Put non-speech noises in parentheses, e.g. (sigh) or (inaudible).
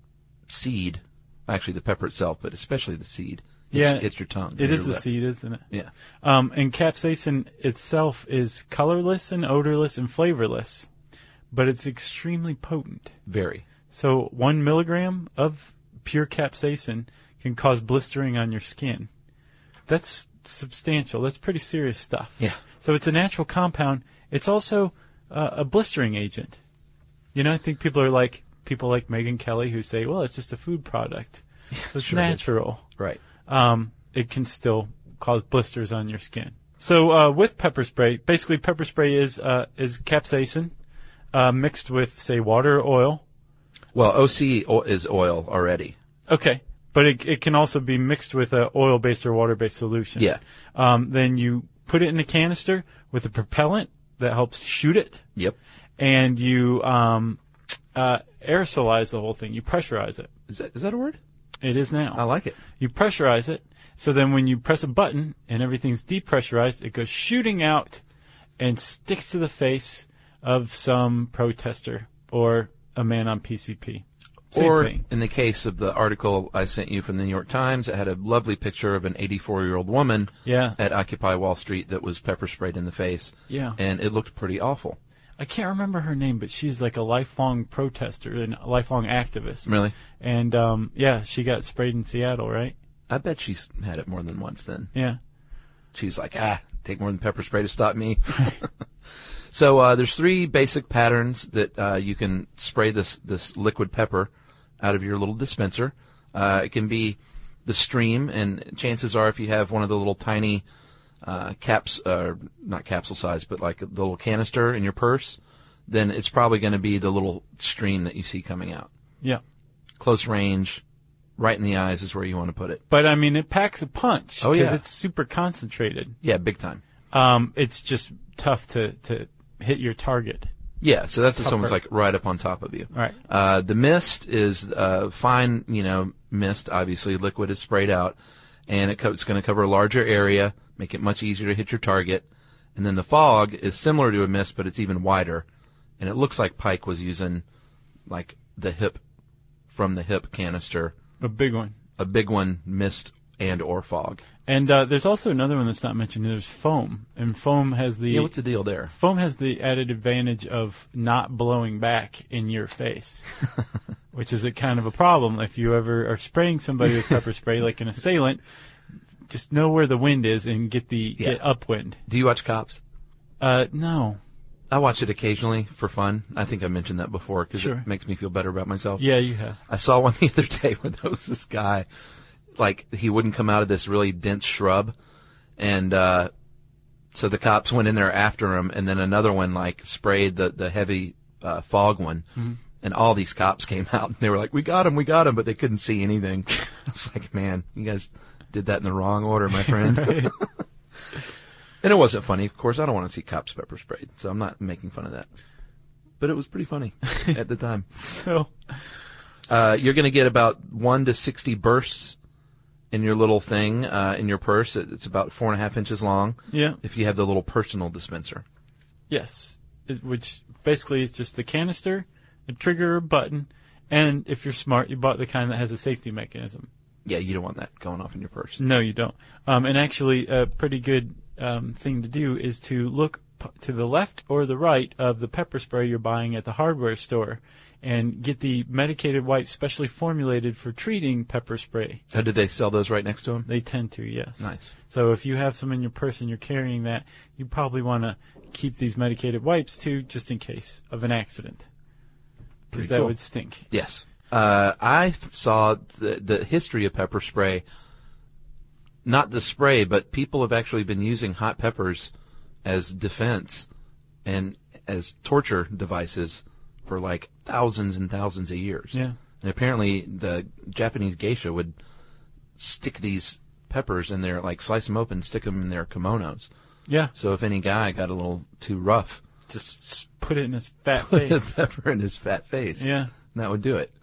seed, actually the pepper itself, but especially the seed, hits, Yeah. hits your tongue. It your is the lip. seed, isn't it? Yeah. Um, and capsaicin itself is colorless and odorless and flavorless, but it's extremely potent. Very. So one milligram of pure capsaicin can cause blistering on your skin. That's substantial. That's pretty serious stuff. Yeah. So it's a natural compound. It's also uh, a blistering agent. You know, I think people are like people like Megan Kelly who say, "Well, it's just a food product, so it's sure it is. natural." Right. um, it can still cause blisters on your skin. So uh, with pepper spray, basically pepper spray is uh, is capsaicin uh, mixed with say water or oil. Well, OC o- is oil already. Okay, but it, it can also be mixed with a oil based or water based solution. Yeah. Um, then you put it in a canister with a propellant that helps shoot it, Yep. and you um, uh, aerosolize the whole thing. You pressurize it. Is that, is that a word? It is now. I like it. You pressurize it. So then when you press a button and everything's depressurized, it goes shooting out and sticks to the face of some protester or a man on PCP. Same or thing. in the case of the article I sent you from the New York Times, it had a lovely picture of an 84 year old woman Yeah. at Occupy Wall Street that was pepper sprayed in the face. Yeah. And it looked pretty awful. I can't remember her name, but she's like a lifelong protester and a lifelong activist. Really? And um, yeah, she got sprayed in Seattle, right? I bet she's had it more than once then. Yeah. She's like, ah, take more than pepper spray to stop me. (laughs) so uh, there's three basic patterns that uh, you can spray this this liquid pepper out of your little dispenser. Uh, it can be the stream, and chances are, if you have one of the little tiny uh, caps, uh, not capsule size, but like the little canister in your purse, then it's probably going to be the little stream that you see coming out. Yeah. Close range, right in the eyes is where you want to put it. But I mean, it packs a punch Oh, yeah. it's super concentrated. Yeah, big time. Um, it's just tough to, to hit your target. Yeah, so that's if someone's tougher. like right up on top of you. Right. Uh, the mist is uh, fine, you know, mist. Obviously, liquid is sprayed out, and it co- it's going to cover a larger area, make it much easier to hit your target. And then the fog is similar to a mist, but it's even wider, and it looks like Pike was using like the hip from the hip canister, A big one. a big one, mist and or fog. And uh, there's also another one that's not mentioned. There's foam, and foam has the Yeah, what's the deal there? foam has the added advantage of not blowing back in your (laughs) face, which is a kind of a problem if you ever are spraying somebody with pepper (laughs) spray, like an assailant. Just know where the wind is and get the Yeah. get upwind. Do you watch Cops? Uh, no, I watch it occasionally for fun. I think I mentioned that before because Sure. it makes me feel better about myself. yeah, you (laughs) have. I saw one the other day where there was this guy, like he wouldn't come out of this really dense shrub, and uh, so the cops went in there after him, and then another one like sprayed the the heavy uh, fog one, and all these cops (laughs) came out and they were like, "We got him, we got him," but they couldn't see anything. (laughs) I was like, "Man, you guys did that in the wrong order, my friend." (laughs) and it wasn't funny, of course. I don't want to see cops pepper sprayed, so I'm not making fun of that. But it was pretty funny at the time. So Uh, you're going to get about one to 60 bursts in your little thing, uh, in your purse. It- It's about four and a half inches long. Yeah. If you have the little personal dispenser. Yes, it, which basically is just the canister, a trigger, a button, and if you're smart, you bought the kind that has a safety mechanism. Yeah, you don't want that going off in your purse. No, you don't. Um, and actually, a pretty good um, thing to do is to look p- to the left or the right of the pepper spray you're buying at the hardware store, and get the medicated wipes specially formulated for treating pepper spray. How did they sell those right next to them? They tend to, yes. Nice. So if you have some in your purse and you're carrying that, you probably want to keep these medicated wipes too, just in case of an accident. because Pretty that cool. would stink. Yes. Uh, I f- saw the, the history of pepper spray, not the spray, but people have actually been using hot peppers as defense and as torture devices for like thousands and thousands of years. Yeah. And apparently the Japanese geisha would stick these peppers in their, like slice them open, stick them in their kimonos. Yeah, So if any guy got a little too rough, (laughs) just s- put it in his fat put a face. pepper in his fat face. Yeah. And that would do it.